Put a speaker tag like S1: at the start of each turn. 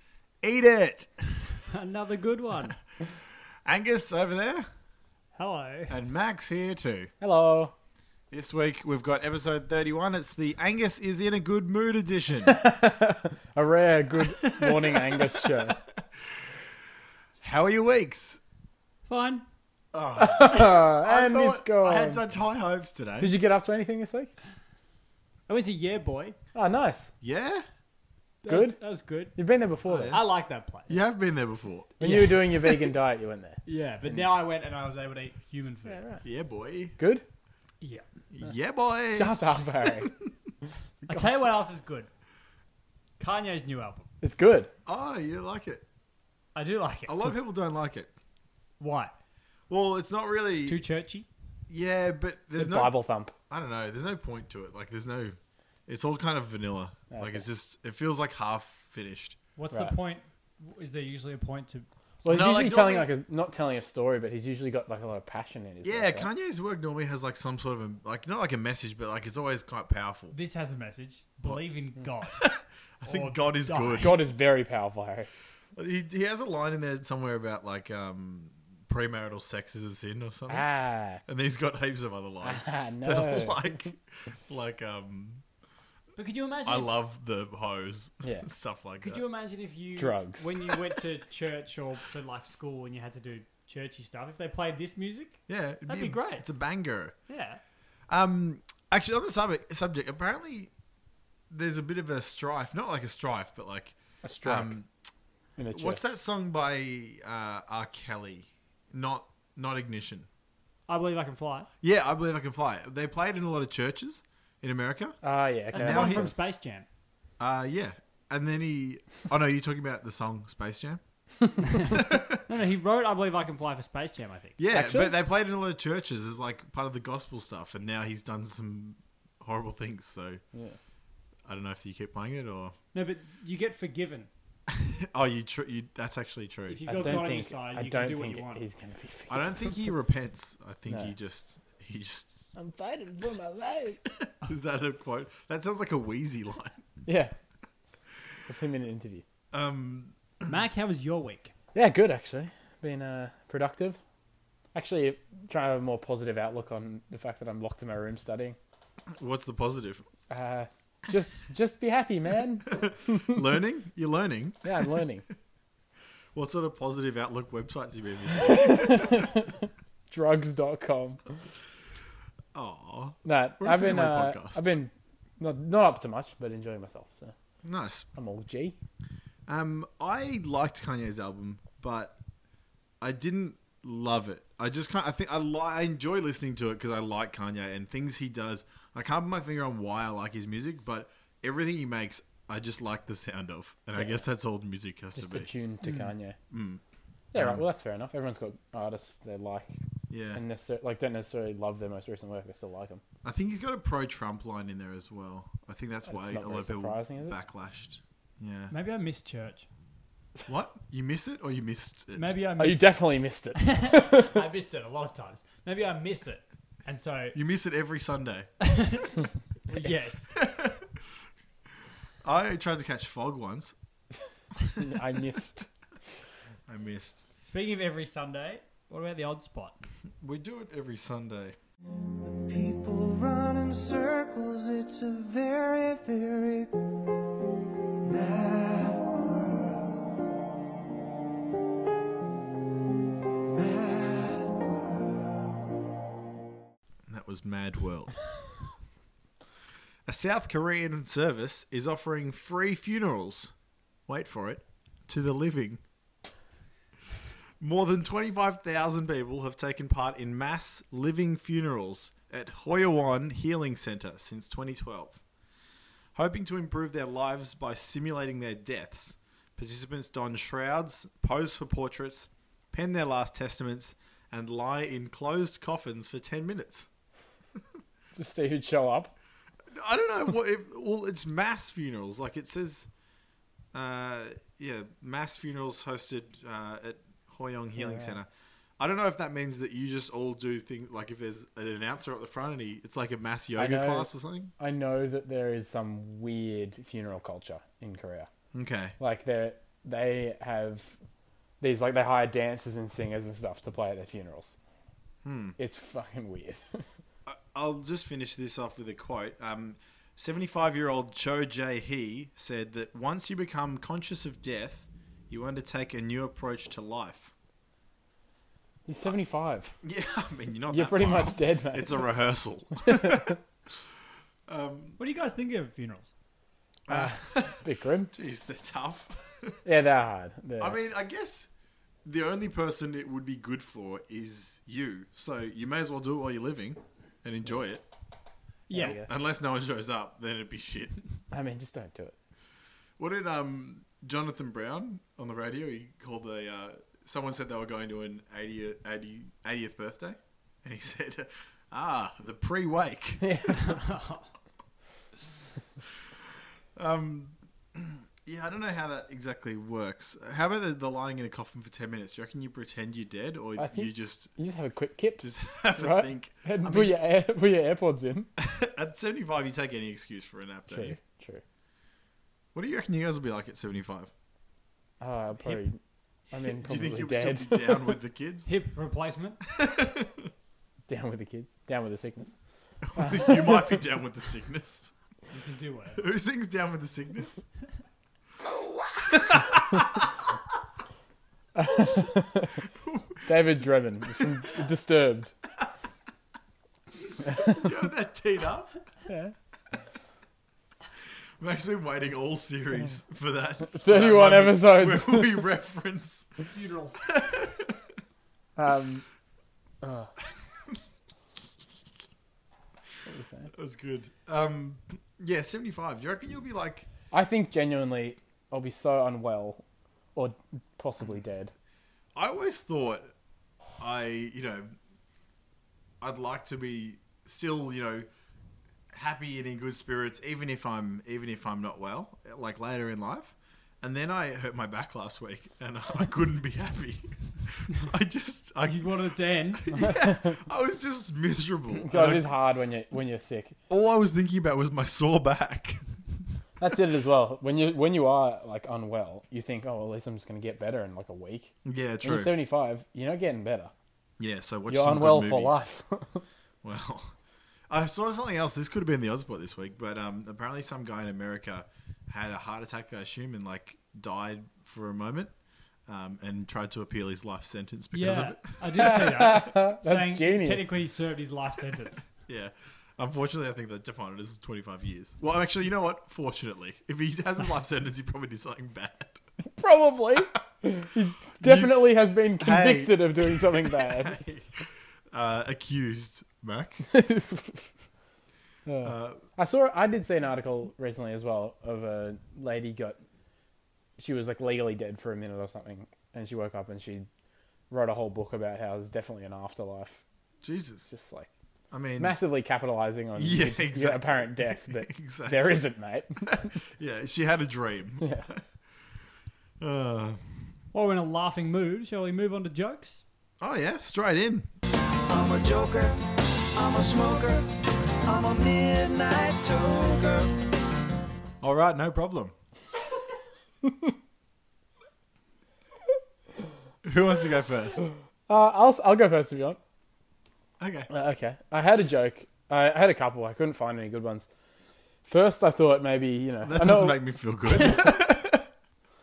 S1: eat it.
S2: Another good one.
S1: Angus over there,
S2: Hello.
S1: and Max here too.
S3: Hello.
S1: This week we've got episode 31. It's the Angus is in a good mood edition.
S3: A rare good morning Angus show.
S1: How are your weeks?
S2: Fine.
S3: Ah, and
S1: Oh, I
S3: it's
S1: thought-
S3: gone.
S1: I had such high hopes today.
S3: Did you get up to anything this week?
S2: I went to Yeah Boy.
S3: Oh, nice.
S1: yeah?
S2: That
S3: Good.
S2: Was, that was good.
S3: You've been there before, though.
S2: I like that place.
S1: You have been there before.
S3: When you were doing your vegan diet, you went there.
S2: Yeah, but now I went and I was able to eat human food.
S3: Yeah, right.
S1: Yeah, boy.
S3: Good?
S2: Yeah.
S1: Yeah, boy.
S3: Shut up, Harry.
S2: I'll tell you what else is good. Kanye's new album.
S3: It's good.
S1: Oh, you like it.
S2: I do like it.
S1: A lot of people don't like it.
S2: Why?
S1: Well, it's not really.
S2: Too churchy?
S1: Yeah, but there's
S3: The
S1: no.
S3: Bible thump.
S1: I don't know. There's no point to it. Like there's no. It's all kind of vanilla. Like
S3: Okay.
S1: it's just. It feels like half finished.
S2: What's
S3: Right.
S2: the point? Is there usually a point to.
S3: Well, he's
S1: No,
S3: usually
S1: like,
S3: telling, like,
S1: normally-
S3: a, not telling a story, but he's usually got, like, a lot of passion in his
S1: Yeah,
S3: work, right?
S1: Kanye's work normally has like some sort of a, like not like a message, but like it's always quite powerful.
S2: This has a message. Believe in God.
S1: I
S2: Oh,
S1: think God is good.
S3: God is very powerful, Harry.
S1: He, he has a line in there somewhere about like um premarital sex is a sin or something,
S3: Ah.
S1: and then he's got heaps of other lines.
S3: Ah,
S1: that are
S3: no.
S1: like like um
S2: But could you imagine?
S1: I
S2: if-
S1: love the hose.
S3: Yeah.
S1: stuff like
S2: Could
S1: that.
S2: you imagine if you
S3: Drugs.
S2: when you went to church or to like school and you had to do churchy stuff? If they played this music,
S1: yeah, it'd
S2: That'd
S1: a-
S2: be great.
S1: It's a banger.
S2: yeah,
S1: Um, actually, on the subject, subject, apparently there's a bit of a strife. Not like a strife, but like
S3: A strike
S1: um,
S3: in a
S1: what's
S3: church.
S1: that song by uh, R. Kelly? Not not Ignition.
S2: I believe I can fly.
S1: Yeah, I believe I can fly. They play it in a lot of churches in America.
S3: Ah, yeah.
S2: That's
S3: Okay.
S2: the
S1: now
S2: one
S1: he-
S2: from Space Jam.
S1: Uh, yeah, and then he. Oh no, you're talking about the song Space Jam.
S2: No, no, he wrote "I Believe I Can Fly" for Space Jam. I think.
S1: Yeah,
S3: Actually-
S1: but they played it in a lot of churches as like part of the gospel stuff, and now he's done some horrible things. So
S3: Yeah.
S1: I don't know if you keep playing it or.
S2: No, but you get forgiven
S1: Oh, you, tr- you that's actually true.
S2: if you've
S3: I
S2: got God on
S3: don't
S2: your
S3: think,
S2: side.
S3: I
S2: you can
S3: don't
S2: do what
S3: think
S2: you want.
S3: he's going to be fixed.
S1: I don't think he repents. I think
S3: No.
S1: he just he just
S3: I'm fighting for my life.
S1: is that a quote? That sounds like a wheezy line.
S3: Yeah. It's him in an interview.
S1: Um,
S2: Mac, how was your week?
S3: Yeah, good actually. Been uh, productive. Actually, trying to have a more positive outlook on the fact that I'm locked in my room studying.
S1: what's the positive?
S3: Uh, just, just be happy, man.
S1: learning? You're learning.
S3: Yeah, I'm learning.
S1: What sort of positive outlook websites you been visiting?
S3: Drugs.com.
S1: Oh,
S3: Nah,
S1: We're a
S3: I've been,
S1: family
S3: uh,
S1: podcast.
S3: I've been not not up to much, but enjoying myself. So
S1: nice.
S3: I'm all G.
S1: Um, I liked Kanye's album, but I didn't love it. I just can't. I think I li- I enjoy listening to it because I like Kanye and things he does. I can't put my finger on why I like his music, but everything he makes, I just like the sound of, and I
S3: Yeah.
S1: guess that's all music has
S3: Just
S1: to be.
S3: attuned to Kanye.
S1: Mm.
S3: Yeah,
S1: Um,
S3: right. Well, that's fair enough. Everyone's got artists they like
S1: Yeah,
S3: and necessar- like don't necessarily love their most recent work. They still like them.
S1: I think he's got a pro-Trump line in there as well. I think that's
S3: That's
S1: why
S3: not
S1: a lot of
S3: very
S1: people
S3: surprising, is it?
S1: backlashed. Yeah.
S2: Maybe I missed church.
S1: What? You miss it or you missed it?
S2: Maybe I
S3: Oh, you
S2: missed.
S3: definitely missed it.
S2: I missed it a lot of times. Maybe I miss it, and so
S1: You miss it every Sunday.
S2: yes,
S1: I tried to catch fog once.
S3: I missed.
S1: I missed.
S2: Speaking of every Sunday, what about the odd spot?
S1: We do it every Sunday.
S4: People run in circles, it's a very, very mad world. Mad world.
S1: That was Mad World. a South Korean service is offering free funerals. Wait for it. To the living. More than 25,000 people have taken part in mass living funerals at Hoyawon Healing Center since 2012. Hoping to improve their lives by simulating their deaths, participants don shrouds, pose for portraits, pen their last testaments, and lie in closed coffins for 10 minutes.
S3: Just see who'd show up.
S1: I don't know what. If, well, it's mass funerals. Like it says, uh, yeah, mass funerals hosted uh, at Hoyong Healing
S3: Yeah.
S1: Center. I don't know if that means that you just all do things like if there's an announcer at the front and he, it's like a mass yoga
S3: know.
S1: class or something.
S3: I know that there is some weird funeral culture in Korea.
S1: Okay.
S3: Like they they have these like they hire dancers and singers and stuff to play at their funerals.
S1: Hmm.
S3: It's fucking weird.
S1: I- I'll just finish this off with a quote. Um, 75 year old Cho Jae Hee said that once you become conscious of death, you undertake a new approach to life.
S3: He's seventy five.
S1: Yeah, I mean, you're not
S3: You're
S1: that
S3: pretty
S1: far
S3: much
S1: off.
S3: dead, mate.
S1: It's a rehearsal. um,
S2: What do you guys think of funerals?
S3: bit grim.
S1: geez, they're tough.
S3: Yeah, they're hard. They're-
S1: I mean, I guess the only person it would be good for is you. So you may as well do it while you're living and enjoy it.
S2: Yeah.
S3: yeah.
S1: Unless no one shows up, then it'd be shit.
S3: I mean, just don't do it.
S1: What did um Jonathan Brown on the radio? He called the uh, someone said they were going to an 80th, 80, 80th birthday, and he said, "Ah, the pre-wake." um, yeah, I don't know how that exactly works. How about the, the lying in a coffin for ten minutes? Do you reckon you pretend you're dead, or
S3: I think-
S1: you just
S3: You just have a quick kip.
S1: just have a
S3: Right.
S1: think?
S3: And
S1: I
S3: put
S1: mean-
S3: your air, put your AirPods in.
S1: At seventy-five, you take any excuse for a nap, don't
S3: True,
S1: you?
S3: true.
S1: What do you reckon you guys will be like at seventy-five?
S3: Uh, probably. I mean,
S1: Do you
S3: probably
S1: think you'll
S3: dead.
S1: still be down with the kids?
S2: Hip replacement.
S3: down with the kids. Down with the sickness.
S1: I think you might be down with the sickness.
S2: You can do whatever.
S1: Who sings Down with the Sickness?
S3: David Drebin from Disturbed.
S1: you know that teed up?
S3: Yeah.
S1: We've actually been waiting all series for that. for that
S3: 31
S1: moment
S3: episodes.
S1: Where we reference.
S2: Funerals.
S3: Um. Oh. What were you saying?
S1: That was good. Um, yeah, 75. Do you reckon you'll be like.
S3: I think genuinely, I'll be so unwell, or possibly dead.
S1: I always thought I, you know, I'd like to be still, you know, happy and in good spirits, even if I'm, even if I'm not well, like later in life. And then I hurt my back last week, and I couldn't be happy. I just, I,
S2: you wanted it to end.
S1: yeah, I was just miserable.
S3: God,
S1: And
S3: it
S1: I-
S3: is hard when you when you're sick.
S1: all I was thinking about was my sore back.
S3: That's it as well. When you when you are like unwell, you think, oh, well, at least I'm just gonna get better in like a week.
S1: yeah,
S3: When
S1: true.
S3: you're 75, you're not getting better.
S1: Yeah, so watch
S3: you're
S1: some good
S3: unwell for
S1: movies.
S3: life.
S1: Well, I saw something else. This could have been the Ozbot this week, but um, apparently some guy in America had a heart attack, I assume, and like died for a moment, um, and tried to appeal his life sentence because of
S2: Yeah,
S1: it.
S2: I did see that.
S3: That's
S2: saying
S3: genius.
S2: technically he served his life sentence.
S1: Yeah. Unfortunately, I think they defined it as 25 years. Well, actually, you know what? Fortunately, if he has his life sentence, he probably did something bad.
S3: Probably. he definitely has been convicted of doing something bad.
S1: Uh, accused, Mac.
S3: Uh,
S1: Uh,
S3: I saw. I did see an article recently as well of a lady got. She was like legally dead for a minute or something, and she woke up and she wrote a whole book about how there's definitely an afterlife. It's
S1: Jesus.
S3: just like
S1: I mean,
S3: massively capitalizing on
S1: Yeah,
S3: your- your
S1: exactly.
S3: apparent death, but
S1: Exactly.
S3: there isn't, mate.
S1: yeah, she had a dream.
S3: Yeah.
S1: Uh,
S2: While we're in a laughing mood, shall we move on to jokes?
S1: oh, yeah, straight in.
S4: I'm a joker, I'm a smoker, I'm a midnight toker.
S1: All right, no problem. Who wants to go first?
S3: Uh, I'll s- I'll go first if you want.
S1: Okay.
S3: Uh, okay. I had a joke. I I had a couple. I couldn't find any good ones. First, I thought maybe you know.
S1: That
S3: I
S1: doesn't
S3: know.
S1: make me feel good.